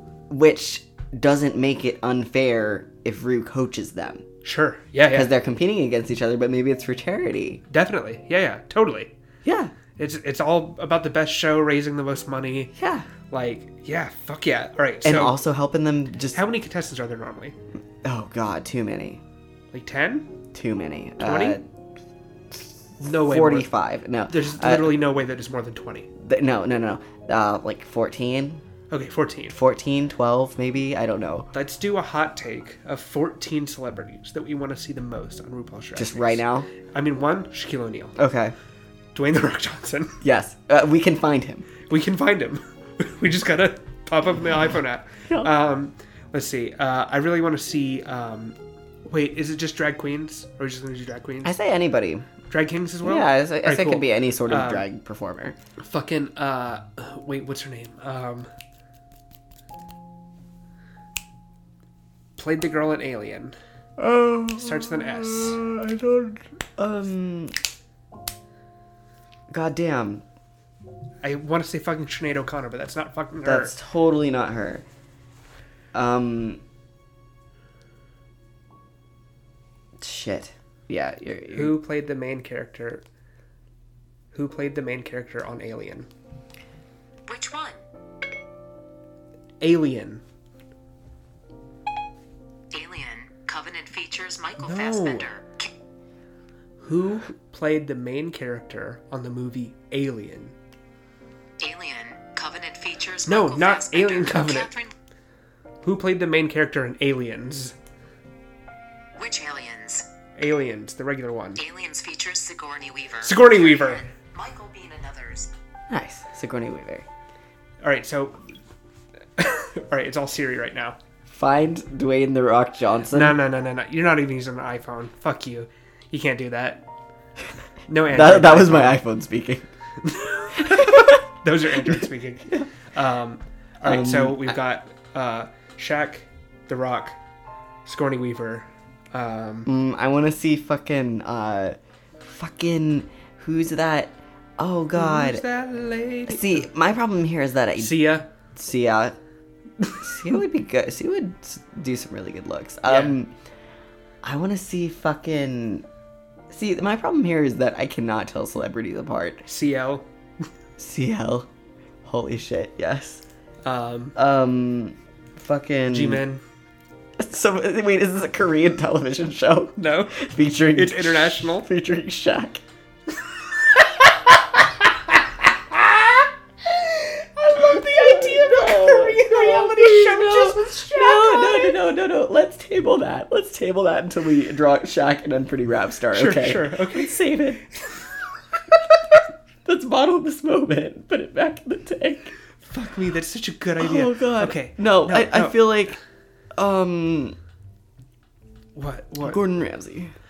which doesn't make it unfair if Rue coaches them sure. Yeah, yeah. because they're competing against each other, but maybe it's for charity. Definitely. Yeah, yeah. Totally. Yeah. It's it's all about the best show, raising the most money. Yeah. Like, yeah, fuck yeah. All right. And so, also helping them just how many contestants are there normally? oh god, too many. Like ten? Too many. 20? Uh, No way. Oh, more. 45. No. There's Uh, literally no way that it's more than twenty. th- no, no, no. Uh, like 14, Okay, fourteen. 14, 12, maybe. I don't know. Let's do a hot take of fourteen celebrities that we want to see the most on RuPaul's Drag Just Race. right now. I mean, one Shaquille O'Neal, Okay. Dwayne the Rock Johnson. Yes. Uh, we can find him. we can find him. we just gotta pop up the iPhone app. Yeah. Um, let's see. Uh, I really want to see. Um, wait, is it just drag queens? Or are we just gonna do drag queens? I say anybody. drag kings as well? yeah, I say, I Alright, say it cool. could be any sort of Um, drag performer. Fucking. Uh, wait, what's her name? Um, played the girl in Alien. Oh. Starts with an S. I don't. Um. Goddamn. I want to say fucking Sinead O'Connor, but that's not fucking her. That's totally not her. Um. Shit. Yeah. You're, you're, Who played the main character? Who played the main character on Alien? Which one? Alien. Alien. Covenant features Michael No. Fassbender. K- Who played the main character on the movie Alien? Alien. Covenant features No, Michael not Fassbender. Alien Covenant. Catherine- Who played the main character in Aliens? Which aliens? Aliens, the regular one. Aliens features Sigourney Weaver. Sigourney Weaver. Michael Bean and others. nice. Sigourney Weaver. All right, so all right, it's all Siri right now. Find Dwayne the Rock Johnson. No, no, no, no, no. You're not even using an iPhone. Fuck you. You can't do that. No Android. that, that was my iPhone speaking. Those are Android speaking. Um, all right, so we've got uh, Shaq, The Rock, Sigourney Weaver. Um, Mm, I want to see fucking uh, fucking who's that? Oh God. who's that lady? See, my problem here is that I Sia. Sia. Sia would be good. Sia would Um, s- do some really good looks. Yeah. Um, I want to see fucking See, my problem here is that I cannot tell celebrities apart. CL. CL. Holy shit, yes. Um, Um, fucking. G Men. So, wait, is this a Korean television show? No. Featuring. It's international. Featuring Shaq. I love the idea of a Korean reality show just with Shaq. No, no, no, no, no, no. Let's table that. Let's table that until we draw Shaq an unpretty rap star. Sure, okay. sure, okay. Let's save it. Let's bottle this moment. Put it back in the tank. Fuck me, that's such a good idea. Oh god. Okay. No, I, I no. feel like um What? What? Gordon Ramsay.